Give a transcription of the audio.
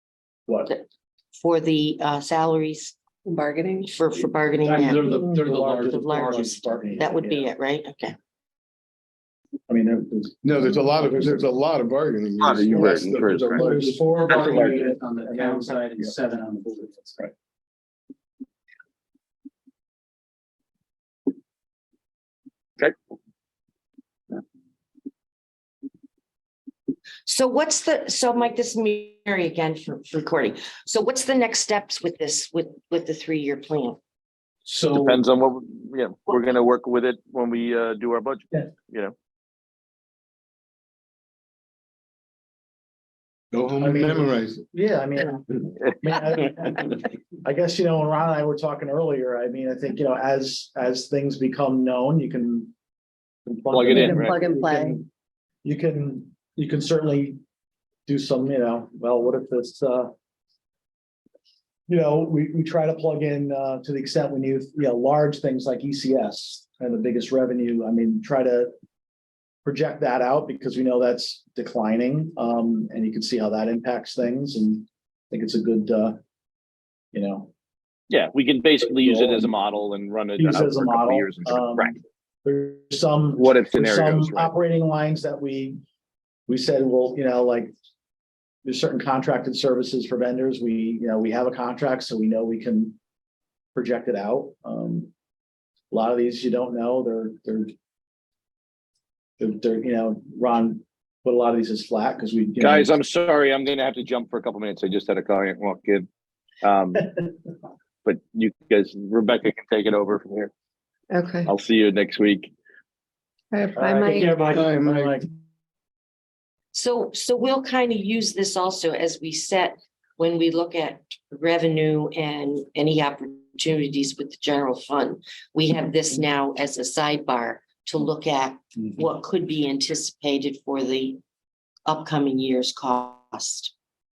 What? for the uh, salaries bargaining. for, for bargaining. I mean, yeah. They're the, they're the largest. largest. bargaining That would be unit. it, right? Okay. I mean, there- there's. No, there's a lot of, there's a lot of bargaining. Lot of units. bargaining, There's a right. lot- There's four That's the bargaining largest. units on the town side and Yeah. seven on the board. That's right. So what's the, so Mike, this is Mary again for for recording. So what's the next steps with this, with, with the three-year plan? So Depends on what, we- yeah, we're gonna work with it when we uh do our budget. Go home I and mean- memorize it. Yeah, I mean, I mean, I- I guess, you know, when Ron and I were talking earlier, I mean, I think, you know, as, as things become known, you can. Plug it in, You can- right. Plug and you play. can- You can, you can certainly do some, you know, well, what if this, uh. You know, we, we try to plug in, uh, to the extent when you, you know, large things like ECS and the biggest revenue, I mean, try to. Project that out because we know that's declining, um, and you can see how that impacts things and I think it's a good, uh. You know, Yeah, we can basically use it as a model and run it. use out as for a a couple model. years and- um, Right, There's some. what if There's some scenarios, right? operating lines that we, we said, well, you know, like. There's certain contracted services for vendors. We, you know, we have a contract, so we know we can project it out. Um. A lot of these you don't know, they're, they're. They're, they're, you know, Ron, put a lot of these as flat because we. you know, Guys, I'm sorry, I'm gonna have to jump for a couple minutes. I just had a client walk in. Um, but you guys, Rebecca can take it over from here. Okay. I'll see you next week. Bye, Mike. Bye, Mike. So, so we'll kind of use this also as we set, when we look at revenue and any opportunities with the general fund. We have this now as a sidebar to look at what could be anticipated for the upcoming year's cost.